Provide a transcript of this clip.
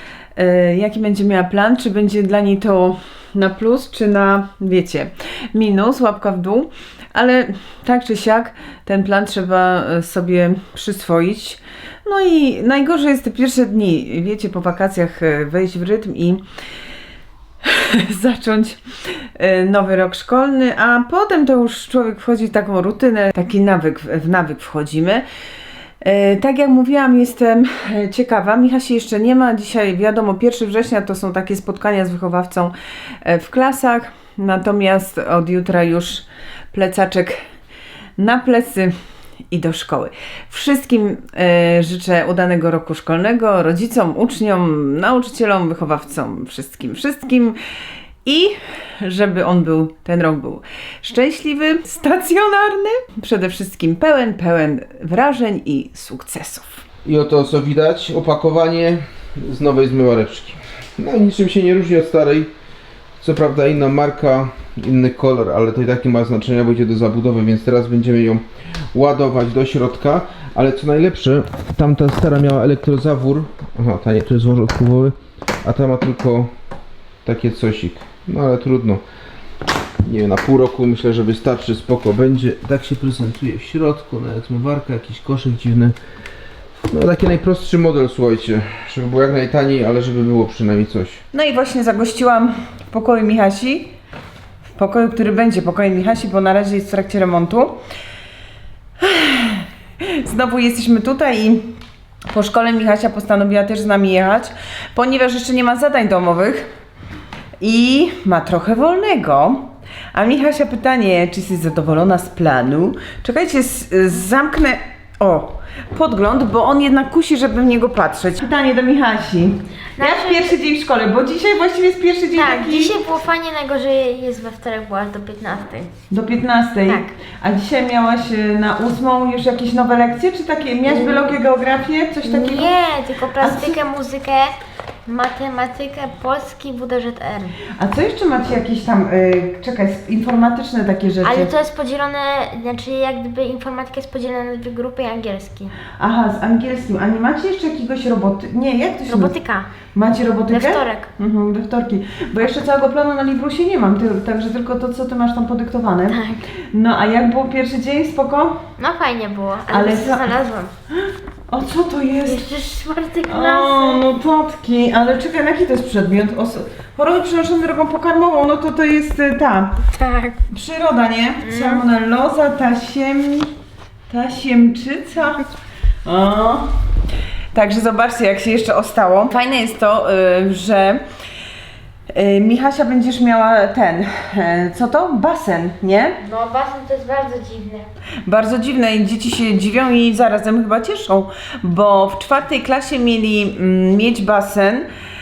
y, jaki będzie miała plan, czy będzie dla niej to na plus, czy na, wiecie, minus, łapka w dół, ale tak czy siak ten plan trzeba y, sobie przyswoić. No i najgorzej jest te pierwsze dni, wiecie, po wakacjach y, wejść w rytm i zacząć y, nowy rok szkolny, a potem to już człowiek wchodzi w taką rutynę, taki nawyk, w nawyk wchodzimy. E, Tak jak mówiłam, jestem e, ciekawa. Michasi jeszcze nie ma. Dzisiaj wiadomo, 1 września to są takie spotkania z wychowawcą e, w klasach. Natomiast od jutra już plecaczek na plecy i do szkoły. Wszystkim e, życzę udanego roku szkolnego, rodzicom, uczniom, nauczycielom, wychowawcom, wszystkim, wszystkim. I żeby on był, ten rok był szczęśliwy, stacjonarny, przede wszystkim pełen, pełen wrażeń i sukcesów. I oto co widać, opakowanie z nowej zmywareczki. No niczym się nie różni od starej. Co prawda inna marka, inny kolor, ale to i tak nie ma znaczenia, bo idzie do zabudowy, więc teraz będziemy ją ładować do środka. Ale co najlepsze, tamta stara miała elektrozawór. Aha, ta nie, to jest odpływowy, a ta ma tylko takie cosik. No ale trudno. Nie wiem, na pół roku myślę, że wystarczy, spoko będzie. Tak się prezentuje w środku, nawet zmywarka, jakiś koszyk dziwny. No taki najprostszy model, słuchajcie. Żeby było jak najtaniej, ale żeby było przynajmniej coś. No i właśnie zagościłam w pokoju Michasi. W pokoju, który będzie pokojem Michasi, bo na razie jest w trakcie remontu. Znowu jesteśmy tutaj i po szkole Michasia postanowiła też z nami jechać, ponieważ jeszcze nie ma zadań domowych i ma trochę wolnego. A Michasia pytanie, czy jesteś zadowolona z planu? Czekajcie, z, z, zamknę, o, podgląd, bo on jednak kusi, żeby w niego patrzeć. Pytanie do Michasi. Jak Znaczy- pierwszy dzień w szkole? Bo dzisiaj właściwie jest pierwszy dzień Tak, taki dzisiaj było fajnie, najgorzej jest we wtorek, było aż do 15. do 15. Tak. A dzisiaj miałaś e, na ósmą już jakieś nowe lekcje? Czy takie, miałaś biologię, geografię, coś takiego? Nie, tylko plastykę, muzykę, matematykę, polski, WDŻR. A co jeszcze macie jakieś tam, y, czekaj, informatyczne takie rzeczy? Ale to jest podzielone, znaczy jak gdyby informatyka jest podzielona na dwie grupy i angielski. Aha, z angielskim. A nie macie jeszcze jakiegoś roboty? Nie, jak to się nazywa? Robotyka. Macie robotykę? We wtorek. Mhm, we wtorki. Bo jeszcze całego planu na Librusie nie mam, ty, także tylko to, co ty masz tam podyktowane. Tak. No, a jak był pierwszy dzień? Spoko? No fajnie było, ale, Ale ale za- znalazłam. O, co to jest? Jeszcze czwarty O, klasy. notatki, ale czekaj, jaki to jest przedmiot? Os- choroby przenoszone drogą pokarmową, no to to jest y, ta Tak. przyroda, nie? Salmonelloza, tasiem, tasiemczyca. O. Także zobaczcie, jak się jeszcze ostało. Fajne jest to, y, że y, Michasia będziesz miała ten, y, co to? Basen, nie? No basen to jest bardzo dziwne. Bardzo dziwne i dzieci się dziwią i zarazem chyba cieszą, bo w czwartej klasie mieli mm, mieć basen.